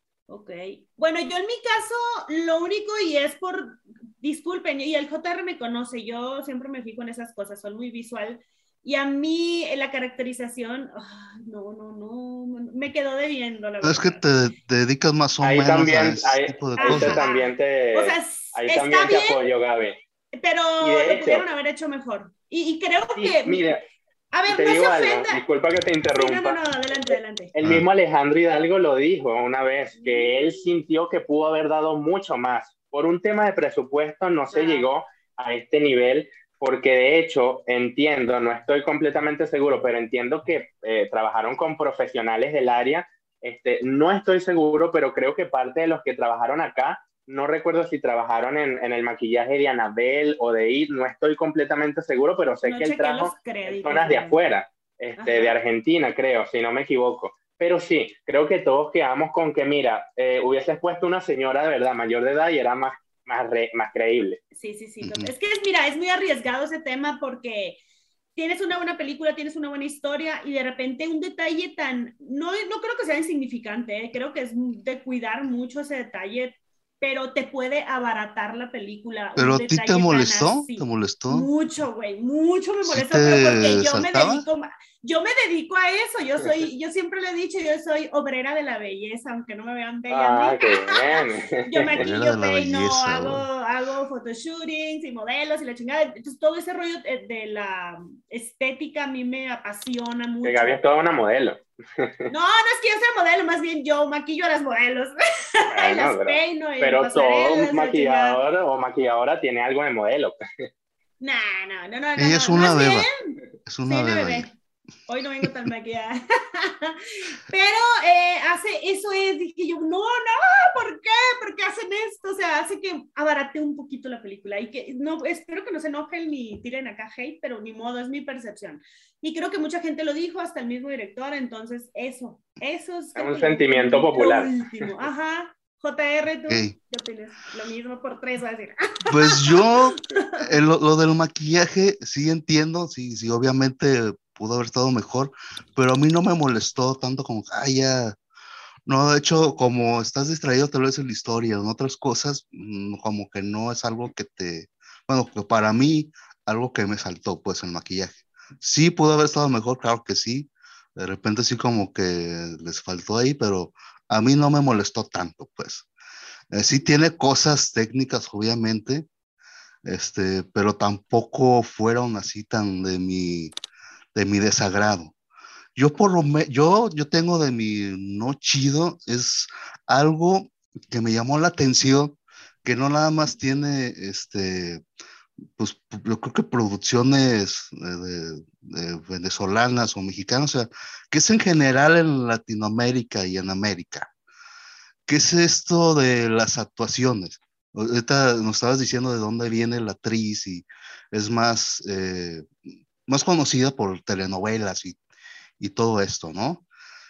Ok. Bueno, yo en mi caso, lo único y es por, disculpen, y el JR me conoce, yo siempre me fijo en esas cosas, soy muy visual. Y a mí la caracterización, no, no, no, me quedó debiendo, la verdad. Es que te, dedicas más o menos también, a ese tipo de cosas. También te, o sea, ahí también te apoyo, Gaby. Pero lo pudieron haber hecho mejor. Y, creo que... Mira, a ver, no se ofenda. disculpa que te interrumpa. no, no, no, adelante, adelante. El mismo Alejandro Hidalgo lo dijo una vez, que él sintió que pudo haber dado mucho más. Por un tema de presupuesto no se llegó a este nivel, porque de hecho entiendo, no estoy completamente seguro, pero entiendo que eh, trabajaron con profesionales del área. Este, no estoy seguro, pero creo que parte de los que trabajaron acá no recuerdo si trabajaron en, el maquillaje de Anabel o de It, no estoy completamente seguro, pero sé que él trajo personas de afuera, este, de Argentina, creo, si no me equivoco. Pero sí, creo que todos quedamos con que, mira, eh, hubieses puesto una señora de verdad mayor de edad y era más, más, más creíble. Sí, sí, sí. Es que, mira, es muy arriesgado ese tema porque tienes una buena película, tienes una buena historia y de repente un detalle tan, no, no creo que sea insignificante, ¿eh? creo que es de cuidar mucho ese detalle, pero te puede abaratar la película. ¿Pero a ti te molestó? ¿Te molestó? Mucho, güey, mucho me molesta, pero porque yo me dedico yo me dedico a eso, yo soy, yo siempre le he dicho, yo soy obrera de la belleza, aunque no me vean bella. Ah, qué bien. yo me maquillo, peino, hago, hago photoshootings y modelos y la chingada. Entonces todo ese rollo de, la estética a mí me apasiona mucho. Que Gaby es toda una modelo. No, no es que yo sea modelo, más bien yo maquillo a las modelos. y las pero, peino y Pero todo maquillador o maquilladora tiene algo de modelo. No, no, no, no. Ella es una beba. Es una beba. Hoy no vengo tan maquillada. Pero eh, hace, eso es, dije yo, no, no, ¿por qué? ¿Por qué hacen esto? O sea, hace que abarate un poquito la película y que no, espero que no se enojen ni tiren acá hate, pero ni modo, es mi percepción. Y creo que mucha gente lo dijo, hasta el mismo director, entonces eso, eso es... Un sentimiento popular. Ajá. JR, tú tienes lo mismo por tres, a decir. Pues yo, lo, lo, del maquillaje, sí entiendo, sí, sí, obviamente pudo haber estado mejor, pero a mí no me molestó tanto como, ay, ya, no, de hecho, como estás distraído tal vez en la historia, en otras cosas, mm, como que no es algo que te, bueno, para mí, algo que me saltó, pues, el maquillaje. Sí, pudo haber estado mejor, claro que sí, de repente sí como que les faltó ahí, pero a mí no me molestó tanto, pues. Eh, sí tiene cosas técnicas, obviamente, este, pero tampoco fueron así tan de mi, de mi desagrado. Yo por lo yo, yo tengo de mi no chido, es algo que me llamó la atención, que no nada más tiene, este, pues yo creo que producciones de, venezolanas o mexicanas, o sea, que es en general en Latinoamérica y en América. ¿Qué es esto de las actuaciones? Ahorita nos estabas diciendo de dónde viene la actriz y es más, eh, más conocida por telenovelas y, y todo esto, ¿no?